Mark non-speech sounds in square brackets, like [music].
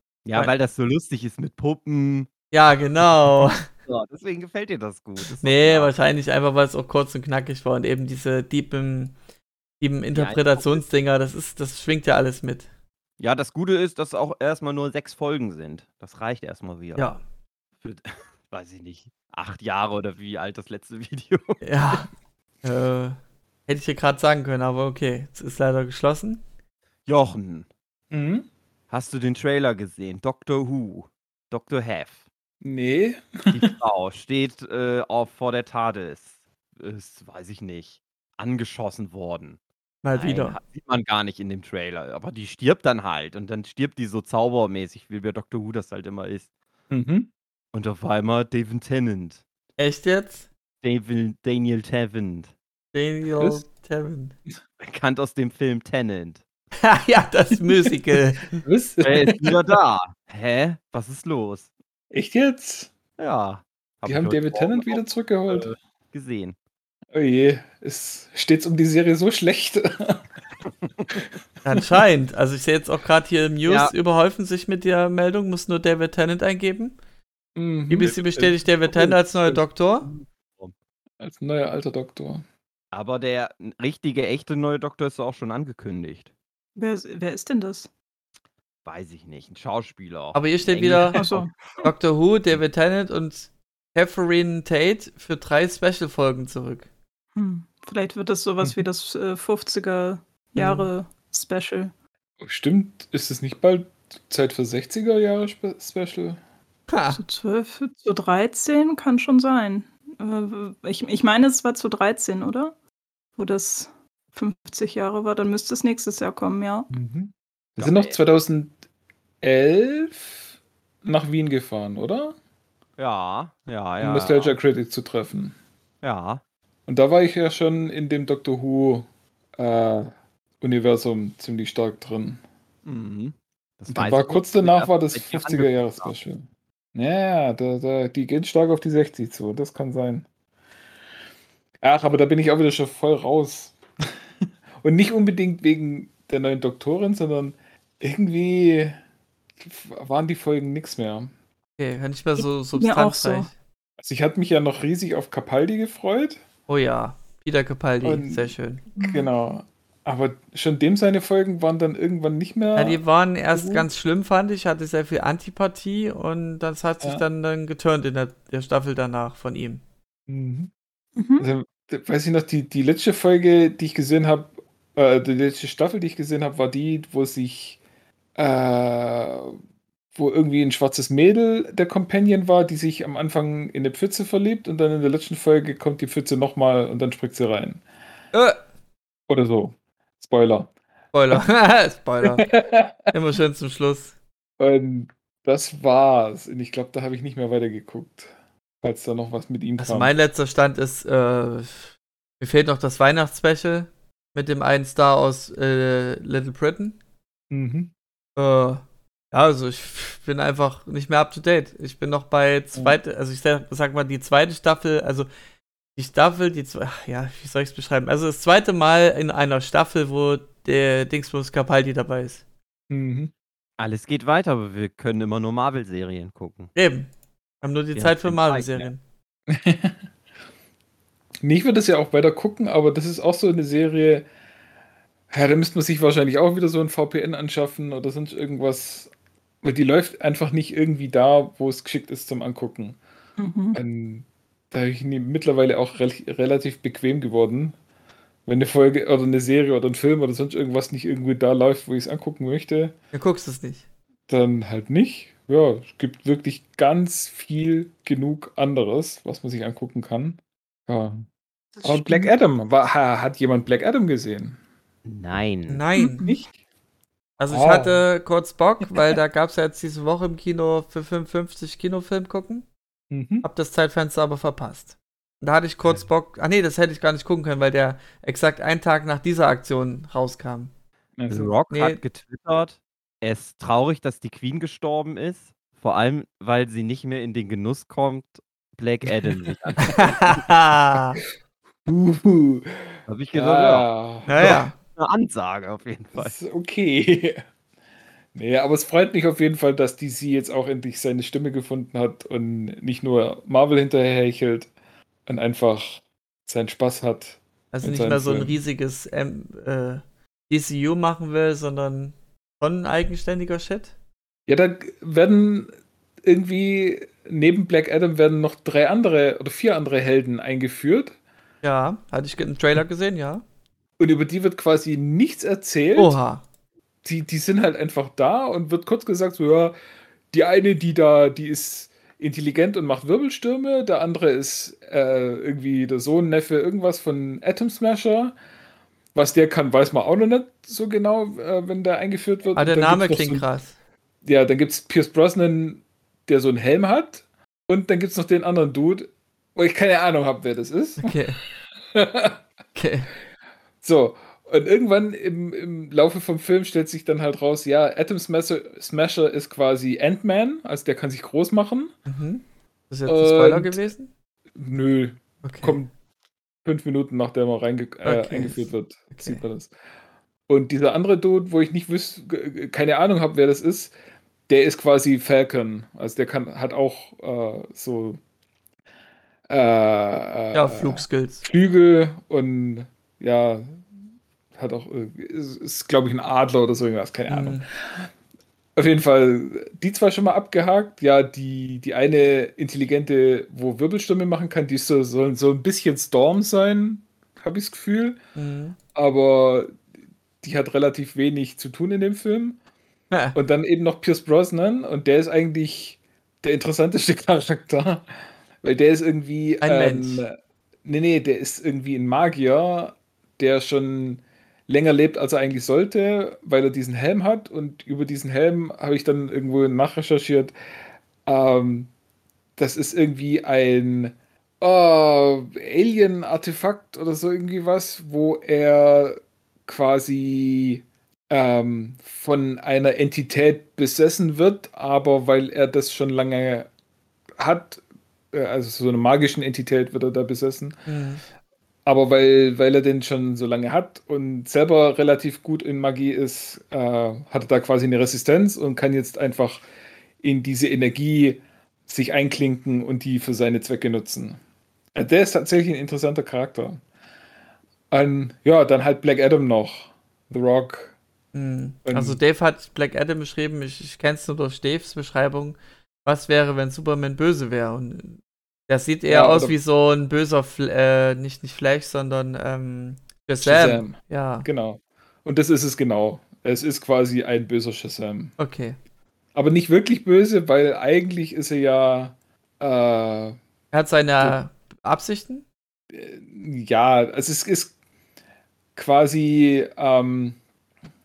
Ja, weil das so lustig ist mit Puppen. Ja, genau. [laughs] Ja, deswegen gefällt dir das gut. Doch nee, wahrscheinlich einfach, weil es auch kurz und knackig war und eben diese tiefen, tiefen Interpretationsdinger, das ist, das schwingt ja alles mit. Ja, das Gute ist, dass auch erstmal nur sechs Folgen sind. Das reicht erstmal wieder. Ja, Für, [laughs] weiß ich nicht, acht Jahre oder wie alt das letzte [laughs] Video. ja. äh, hätte ich hier gerade sagen können, aber okay, es ist leider geschlossen. Jochen, Mhm. hast du den Trailer gesehen? Doctor Who. Dr. Have. Nee. Die [laughs] Frau steht äh, auf, vor der TARDIS. Ist, weiß ich nicht, angeschossen worden. Mal Nein, wieder. Sieht man gar nicht in dem Trailer. Aber die stirbt dann halt. Und dann stirbt die so zaubermäßig, wie bei Doctor Who das halt immer ist. Mhm. Und auf einmal David Tennant. Echt jetzt? David, Daniel Tennant. Daniel? Tevin. Bekannt aus dem Film Tennant. [laughs] ja, das Musical. [laughs] Was? Er ist wieder da. Hä? Was ist los? Echt jetzt? Ja. hab Die haben David Tennant wieder zurückgeholt. auch gesehen. Oh je, es steht's um die Serie so schlecht. Anscheinend. Also ich sehe jetzt auch gerade hier im News, Ja. überhäufen sich mit der Meldung, muss nur David Tennant eingeben. Mhm. BBC bestätigt David Tennant als neuer Doktor. Als neuer alter Doktor. Aber der richtige, echte neue Doktor ist auch schon angekündigt. Wer, ist- wer ist denn das? Weiß ich nicht. Ein Schauspieler. Aber hier steht wieder Achso. Doctor Who, David Tennant und Catherine Tate für drei Special-Folgen zurück. Hm. Vielleicht wird das sowas wie [laughs] das äh, 50er Jahre Special. Oh, stimmt, ist es nicht bald Zeit für 60er Jahre Spe Special? Ha. Zu 12, zu 13 kann schon sein. Äh, Ich, ich meine, es war zu 13, oder? Wo das 50 Jahre war, dann müsste es nächstes Jahr kommen, ja. Wir Ja, sind noch ey. 2011 nach Wien gefahren, oder? Ja, ja, ja. Um Nostalgia Critic zu treffen. Ja. Und da war ich ja schon in dem Doctor Who äh, Universum ziemlich stark drin. Mhm. Das Und dann weiß war kurz danach war das seit Jahren 50er Jahre angefangen hat. Special. Ja, da, da, die gehen stark auf die 60 zu, das kann sein. Ach, aber da bin ich auch wieder schon voll raus. [laughs] Und nicht unbedingt wegen der neuen Doktorin, sondern irgendwie waren die Folgen nichts mehr. Okay, kann nicht mehr so auch so. substanzreich. Also ich hatte mich ja noch riesig auf Capaldi gefreut. Oh ja, Peter Capaldi, Und- sehr schön. Genau. Aber schon dem seine Folgen waren dann irgendwann nicht mehr. Ja, die waren erst gut. ganz schlimm, fand ich, hatte sehr viel Antipathie und das hat sich Ja. dann, dann geturnt in der, der Staffel danach von ihm. Mhm. Mhm. Also, weiß ich noch, die, die letzte Folge, die ich gesehen habe, äh, die letzte Staffel, die ich gesehen habe, war die, wo sich, äh, wo irgendwie ein schwarzes Mädel der Companion war, die sich am Anfang in eine Pfütze verliebt und dann in der letzten Folge kommt die Pfütze nochmal und dann springt sie rein. Äh, Oder so. Spoiler. Spoiler. [laughs] [laughs] Spoiler. Immer schön zum Schluss. Und das war's. Und ich glaube, da habe ich nicht mehr weitergeguckt. Falls da noch was mit ihm Also kam. mein letzter Stand ist, äh, mir fehlt noch das Weihnachtsspecial mit dem einen Star aus äh, Little Britain. mhm. Äh, ja, also ich bin einfach nicht mehr up to date. Ich bin noch bei zweite, also ich sag, sag mal die zweite Staffel, also die Staffel, die zwei, ach ja, wie soll ich es beschreiben? Also das zweite Mal in einer Staffel, wo der Dingsbums Capaldi dabei ist. Mhm. Alles geht weiter, aber wir können immer nur Marvel-Serien gucken. Eben. Haben nur die Ja, Zeit für Marvel-Serien. [laughs] Nee, ich würde das ja auch weiter gucken, aber das ist auch so eine Serie. Ja, da müsste man sich wahrscheinlich auch wieder so ein VPN anschaffen oder sonst irgendwas. Weil die läuft einfach nicht irgendwie da, wo es geschickt ist zum Angucken. Mhm. Ähm, da bin ich mittlerweile auch rel relativ bequem geworden. Wenn eine Folge oder eine Serie oder ein Film oder sonst irgendwas nicht irgendwie da läuft, wo ich es angucken möchte, Du guckst es nicht. dann halt nicht. Ja, es gibt wirklich ganz viel genug anderes, was man sich angucken kann. Ja. Das Aber Black. Adam, war, ha- hat jemand Black Adam gesehen? Nein. Nein. Nicht? Also ich Oh. hatte kurz Bock, weil da gab es ja jetzt diese Woche im Kino für 55 Kinofilm gucken. Mhm. Hab das Zeitfenster aber verpasst. Da hatte ich kurz Bock. Ah nee, das hätte ich gar nicht gucken können, weil der exakt einen Tag nach dieser Aktion rauskam. The Also, Rock nee. hat getwittert, er ist traurig, dass die Queen gestorben ist. Vor allem, weil sie nicht mehr in den Genuss kommt, Black [laughs] Adam sich. [laughs] Habe ich gesagt, ja. ja, naja. Eine Ansage auf jeden Fall. ist okay. Nee, aber es freut mich auf jeden Fall, dass DC jetzt auch endlich seine Stimme gefunden hat und nicht nur Marvel hinterherhechelt und einfach seinen Spaß hat. Also nicht mehr so ein riesiges ähm, äh, DCU machen will, sondern schon ein eigenständiger Shit. Ja, da werden irgendwie neben Black Adam werden noch drei andere oder vier andere Helden eingeführt. Ja, hatte ich im Trailer gesehen, ja. Und über die wird quasi nichts erzählt. Oha. Die, die sind halt einfach da und wird kurz gesagt, so ja, die eine, die da, die ist intelligent und macht Wirbelstürme, der andere ist äh, irgendwie der Sohn, Neffe, irgendwas von Atom Smasher. Was der kann, weiß man auch noch nicht so genau, äh, wenn der eingeführt wird. Ah, Und der Name klingt so, krass. Ja, dann gibt es Pierce Brosnan, der so einen Helm hat. Und dann gibt es noch den anderen Dude, wo ich keine Ahnung habe, wer das ist. Okay. [laughs] Okay. So, und irgendwann im, im Laufe vom Film stellt sich dann halt raus, ja, Atom Smasher, Smasher ist quasi Ant-Man, also der kann sich groß machen. Mhm. Das ist jetzt ein Spoiler gewesen? Nö, Okay. kommt fünf Minuten nachdem er reinge äh, Okay. eingeführt wird, Okay. sieht man das. Und dieser andere Dude, wo ich nicht wüsste, keine Ahnung habe, wer das ist, der ist quasi Falcon. Also der kann, hat auch äh, so äh, äh, Ja, Flugskills. Flügel und ja, hat auch, äh, ist, ist glaube ich, ein Adler oder so irgendwas, keine Ahnung. Mhm. Auf jeden Fall, die zwei schon mal abgehakt. Ja, die, die eine intelligente, wo Wirbelstürme machen kann, die soll, soll so ein bisschen Storm sein, habe ich das Gefühl. Mhm. Aber die hat relativ wenig zu tun in dem Film. Ja. Und dann eben noch Pierce Brosnan und der ist eigentlich der interessanteste [laughs] Charakter, weil der ist irgendwie Ein ähm, Mensch. Nee, nee, der ist irgendwie ein Magier, der schon länger lebt, als er eigentlich sollte, weil er diesen Helm hat und über diesen Helm habe ich dann irgendwo nachrecherchiert. Ähm, das ist irgendwie ein oh, Alien-Artefakt oder so irgendwie was, wo er quasi ähm, von einer Entität besessen wird, aber weil er das schon lange hat, äh, also so einer magischen Entität wird er da besessen, Mhm. Aber weil, weil er den schon so lange hat und selber relativ gut in Magie ist, äh, hat er da quasi eine Resistenz und kann jetzt einfach in diese Energie sich einklinken und die für seine Zwecke nutzen. Äh, Der ist tatsächlich ein interessanter Charakter. Und, ja, dann halt Black Adam noch. The Rock. Hm. Ähm, Also Dave hat Black Adam beschrieben, ich, ich kenne es nur durch Daves Beschreibung. Was wäre, wenn Superman böse wäre? Und das sieht eher Ja, aus wie so ein böser, Fl äh, nicht, nicht Flash, sondern ähm, Shazam. Shazam. Ja, Genau. Und das ist es genau. Es ist quasi ein böser Shazam. okay. Aber nicht wirklich böse, weil eigentlich ist er ja. Äh, Er hat seine Absichten? ja, also es ist quasi. Ähm,